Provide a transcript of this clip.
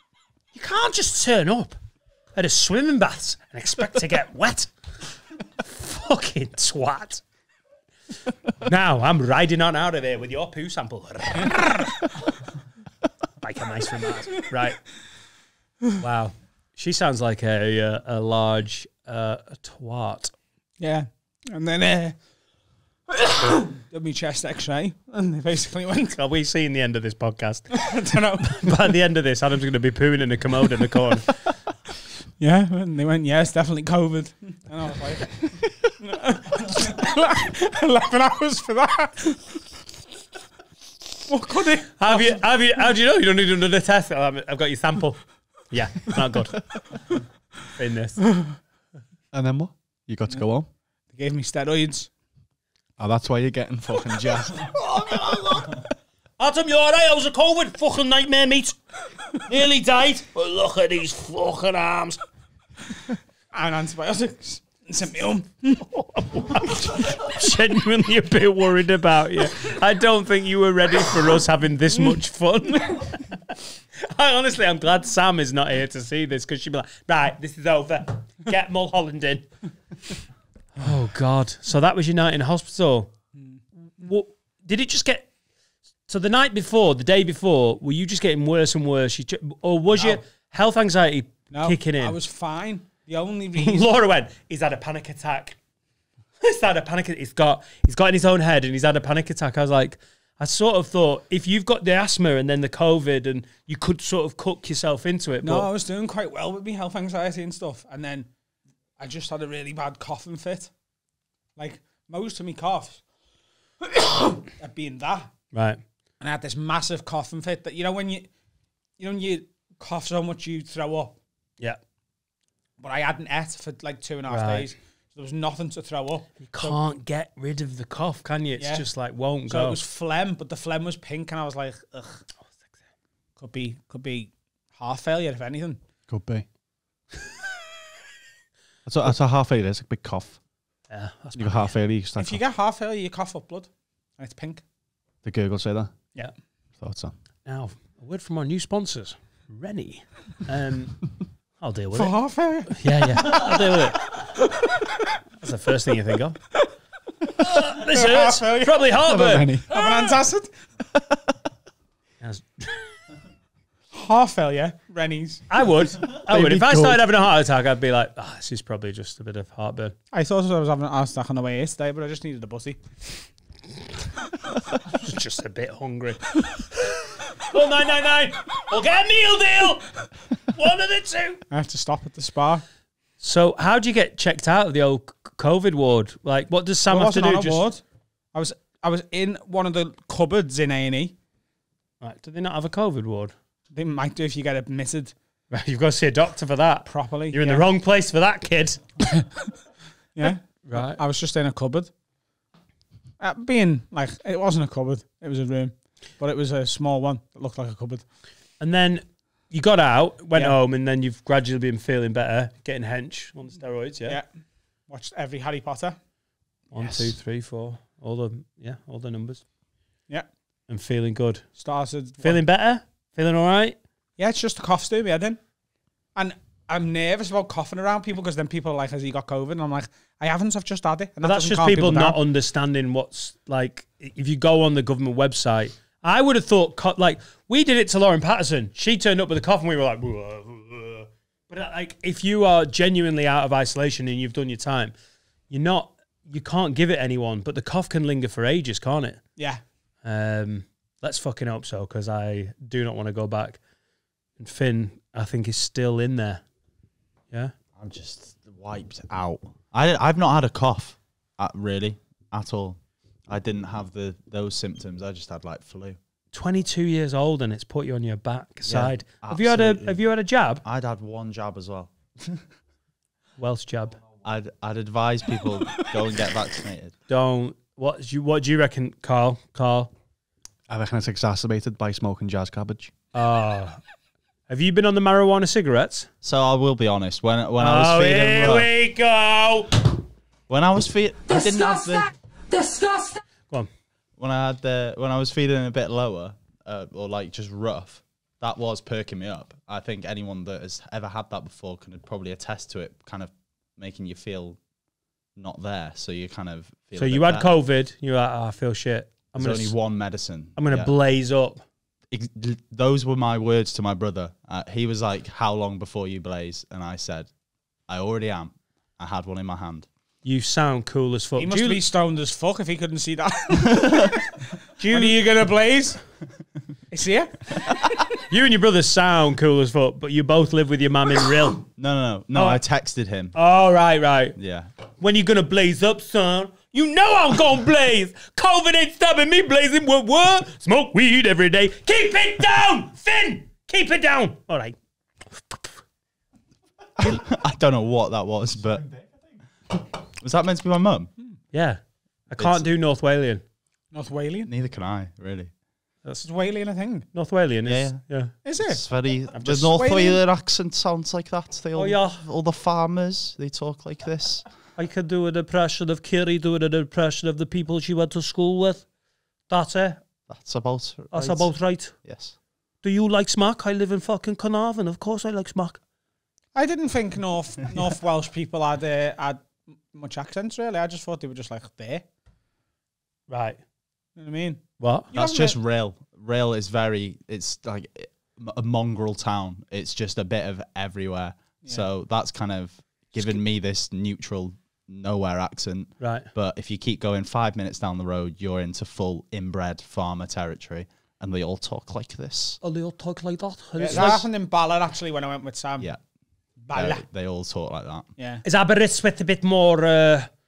You can't just turn up at a swimming bath and expect to get wet. Fucking twat. Now I'm riding on out of here with your poo sample. like a mice from Mars. Right. Wow. She sounds like a uh, a large uh, a twat. Yeah. And then uh, did me chest x-ray and they basically went, Are we seeing the end of this podcast? I don't know. By the end of this, Adam's going to be pooing in a commode in the corner. Yeah, and they went, yeah, it's definitely COVID. And I was like, 11 hours for that. What could it? have you? Have you? How do you know? You don't need another test. Oh, I've I've got your sample. Yeah, not good. In this. And then what? You got to go on. They gave me steroids. Oh, that's why you're getting fucking jazzed. Adam, you alright? I was a COVID fucking nightmare, mate. Nearly died. But look at these fucking arms. and antibiotics. And sent me home. Genuinely a bit worried about you. I don't think you were ready for us having this much fun. I honestly, I'm glad Sam is not here to see this because she'd be like, right, this is over. Get Mulholland in. Oh, God. So that was your night in hospital. Mm. What, did it just get. So the night before, the day before, were you just getting worse and worse? You ju- or was your health anxiety No, kicking in? I was fine. The only reason. Laura went, he's had a panic attack. he's had a panic. He's got he's got in his own head, and he's had a panic attack. I was like, I sort of thought if you've got the asthma and then the COVID, and you could sort of cook yourself into it. no, I was doing quite well with my health anxiety and stuff, and then I just had a really bad coughing fit. Like most of me coughs have been that, right, and I had this massive coughing fit that you know when you, you know when you cough so much you throw up. yeah, But I hadn't ate for like two and a half Right. days. So there was nothing to throw up. you can't get rid of the cough, can you? It's Yeah. just like won't So go. So it was phlegm, but the phlegm was pink, and I was like, ugh. Oh, could be, could be heart failure if anything. Could be. that's, a, that's a half failure. It's a big cough. yeah, that's You got half failure. You start If you get heart failure, you cough up blood, and it's pink. the Google say that. yeah. Thought so. Now, a word from our new sponsors, Rennie. Um, I'll deal with For it. heart failure, Yeah, yeah. I'll deal with it. That's the first thing you think of. this hurts. failure. Probably heartburn. Rennie. have an antacid. Yes. Heart failure, Rennie's. I would. I would. If I good. started having a heart attack, I'd be like, ah, this is probably just a bit of heartburn. I thought I was having an heart attack on the way here today, but I just needed a bussy. just a bit hungry. Call 999. We'll get a meal deal. One of the two. I have to stop at the spa. So, how do you get checked out of the old COVID ward? Like, what does Sam I have to wasn't do? on a Just- ward. I was I was in one of the cupboards in A and E. Right, do they not have a COVID ward? They might do if you get admitted you've got to see a doctor for that. properly. You're in yeah. the wrong place for that, kid. Yeah, Right. I was just in a cupboard. Uh, being like, it wasn't a cupboard; it was a room, but it was a small one that looked like a cupboard. And then you got out, went Yeah. home, and then you've gradually been feeling better, getting hench on the steroids. Yeah. Yeah, watched every Harry Potter. One, Yes. two, three, four. All the yeah, all the numbers. Yeah, And feeling good. started Feeling better? Feeling all right? Yeah, it's just a cough do me head in. And I'm nervous about coughing around people because then people are like, has he got COVID? And I'm like, I haven't, I've just had it. And that that's just calm people not understanding what's like. If you go on the government website, I would have thought like we did it to Lauren Pattison. She turned up with a cough, and we were like, "Whoa, whoa." but uh, like if you are genuinely out of isolation and you've done your time, you're not. You can't give it anyone, but the cough can linger for ages, can't it? Yeah. Um, let's fucking hope so, because I do not want to go back. And Finn, I think, is still in there. Yeah. I'm just wiped out. I I've not had a cough, uh, really, at all. I didn't have the those symptoms. I just had like flu. 22 years old and it's put you on your back side. have you had a have you had a jab? I'd had one jab as well. Welsh jab. I'd I'd advise people go and get vaccinated. Don't what do you what do you reckon, Carl? Carl. I reckon it's exacerbated by smoking jazz cabbage. Uh have you been on the marijuana cigarettes? So I will be honest. When when I was oh, feeling here rough- we go. when I was feeling, I didn't have the Disgusting. Go on. when I had the when I was feeling a bit lower uh, or like just rough. That was perking me up. I think anyone that has ever had that before can probably attest to it. Kind of making you feel not there, so you kind of feel. So a you had better. COVID, you're like, oh, I feel shit. I'm There's gonna only s- one medicine. I'm gonna Yeah. blaze up. Ex- those were my words to my brother. Uh, he was like, "How long before you blaze?" And I said, "I already am. I had one in my hand." You sound cool as fuck. He must you- be stoned as fuck if he couldn't see that. when are you going to blaze? Is he here? you and your brother sound cool as fuck, but you both live with your mum in real. No, no, no, no. Oh. I texted him. Oh right, right. Yeah, When you gonna blaze up, son? You know I'm gonna blaze. COVID ain't stopping me blazing. What? What? Smoke weed every day. Keep it down, Finn. Keep it down. All right. I don't know what that was, but was that meant to be my mum? Yeah. I can't do North Walian. North Walian. Neither can I, really. Is Walian a thing? North Walian is. Yeah, Yeah. Is it? It's very the just North waiting. Wales accent sounds like that. They oh, all, Oh, yeah. all the farmers they talk like this. I can do an impression of Kiri doing an impression of the people she went to school with. That's it. That's about. That's right. about right. Yes. Do you like smack? I live in fucking Caernarfon. Of course I like smack. I didn't think North North Welsh people had uh, had much accents really. I just thought they were just like there. Right. You know what I mean? What? You That's just real. Real is very. It's like a mongrel town. It's just a bit of everywhere. So that's kind of given me this neutral nowhere accent. Right. But if you keep going five minutes down the road, you're into full inbred farmer territory, and they all talk like this. Oh, they all talk like that. Yeah, that happened in Ballard actually when I went with Sam. Yeah, Ballard. they, they all talk like that. Yeah. Is Aberystwyth a bit more? Because